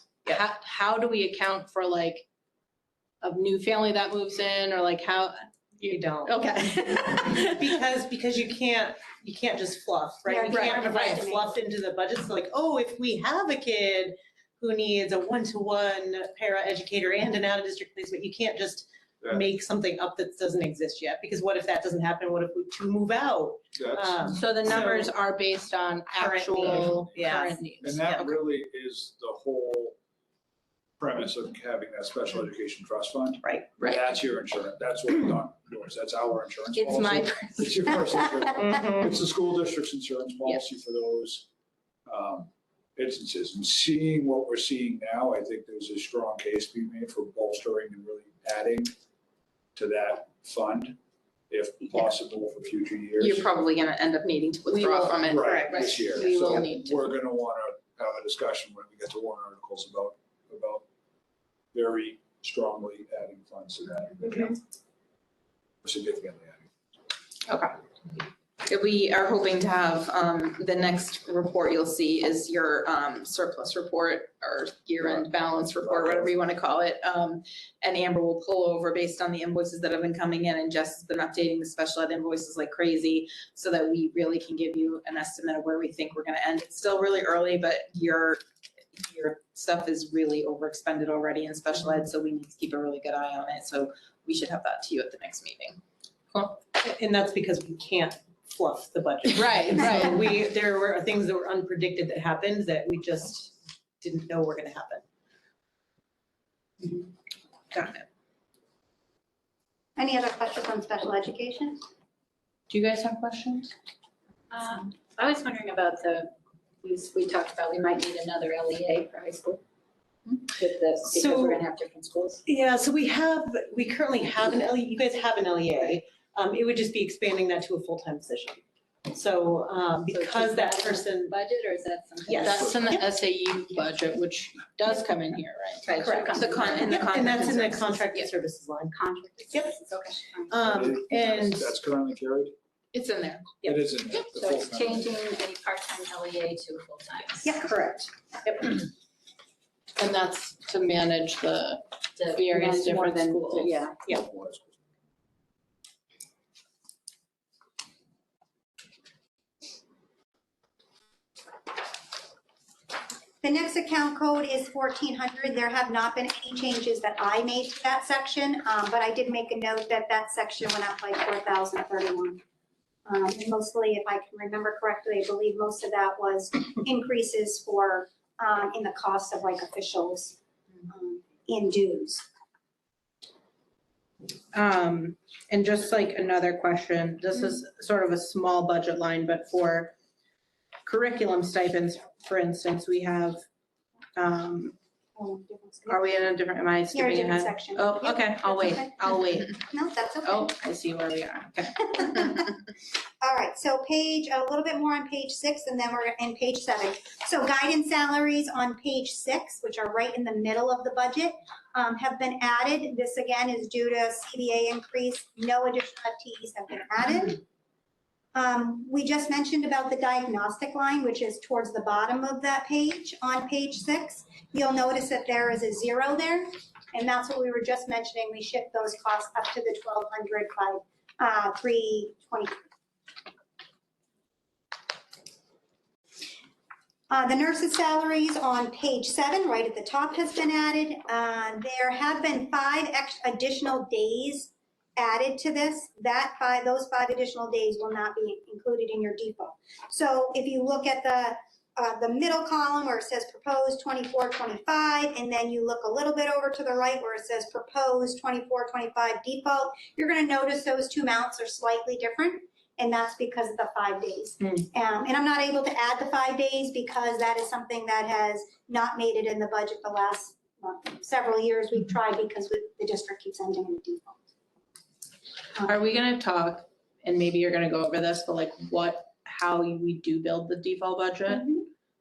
Yep. How, how do we account for like a new family that moves in or like how, You don't. okay. Because, because you can't, you can't just fluff, right? You Yeah, can't right, provide right. fluff into the budget, so like, oh, if we have a kid who needs a one-to-one para educator and an out-of-district placement, you can't just Yeah. make something up that doesn't exist yet, because what if that doesn't happen? What if we two move out? That's, Um, So the numbers are based on Current need, actual yeah. current needs. and yeah. that really is the whole premise of having that special education trust fund. Right. Right. That's your insurance, that's what Don does, that's our insurance policy. It's my. It's your personal insurance. Mhm. Mm-hmm. It's the school district's insurance policy for those um, instances. And seeing what we're seeing now, I think there's a strong case to be made for bolstering and really adding to that fund if possible for future years. You're probably gonna end up needing to We withdraw will- from it. Right, Correct. this year. We So will need to. We're gonna wanna have a discussion when we get to warrant articles about, about very strongly adding funds to that. Significantly adding. We are hoping to have, um, the next report you'll see is your, um, surplus report or year-end balance report, whatever you wanna call it. Um, and Amber will pull over based on the invoices that have been coming in and Jess has been updating the special ed invoices like crazy so that we really can give you an estimate of where we think we're gonna end. It's still really early, but your, your stuff is really overexpended already in special ed, so we need to keep a really good eye on it. So we should have that to you at the next meeting. And that's because we can't fluff the budget. Right, So right. we, there were things that were unpredicted that happened that we just didn't know were gonna happen. Got it. Any other questions on special education? Do you guys have questions? Uh, Um, I was wondering about the, we, we talked about we might need another E LEA for high school. Hmm? With the, because So- we're gonna have different schools. Yeah, so we have, we currently have an LE, you guys have an LEA. Um, it would just be expanding that to a full-time position. So, um, So because keep that that. person, Budget or is that something? Yes. That's in the SAU budget, which does come in here, right? Right, so it correct. comes The con- from in the Yep, and that's in the contracted services, contracted yeah. services line. Yep. Contract. services, Okay. fine. Um, and, That's that's currently carried? It's in there. Yep. It is in there. the So it's full-time. changing a part-time LEA to a full-time. yeah, correct. And that's to manage the, To Various manage more different than- schools. Yeah. Yeah. The next account code is fourteen hundred. There have not been any changes that I made to that section, um, but I did make a note that that section went up by four thousand thirty-one. Um, and mostly, if I can remember correctly, I believe most of that was increases for, um, in the cost of like officials, um, in dues. um, and just like another question, this is sort of a small budget line, but for curriculum stipends, for instance, we have, um, Um, different- are we in a different, am I You're in a skipping different ahead? section. Oh, Yep, okay, I'll that's wait, okay. I'll wait. No, that's okay. Oh, I see where we are, okay. All right, so page, a little bit more on page six, and then we're in page seven. So guidance salaries on page six, which are right in the middle of the budget, um, have been added. This again is due to CBA increase. No additional FTEs have been added. Um, we just mentioned about the diagnostic line, which is towards the bottom of that page on page six. You'll notice that there is a zero there, and that's what we were just mentioning. We shift those costs up to the twelve hundred by, uh, three twenty, Uh, The nurses' salaries on page seven, right at the top, has been added. Uh, There have been five ex- additional days added to this. That five, those five additional days will not be included in your default. So if you look at the, uh, the middle column where it says proposed 24, 25, and then you look a little bit over to the right where it says proposed 24, 25 default, you're going to notice those two mounts are slightly different, and that's because of the five days. Um, and I'm not able to add the five days because that is something that has not made it in the budget the last well, several years. We've tried because we- the district keeps ending in default. Are we gonna talk, and maybe you're gonna go over this, but like what, how we do build the default budget?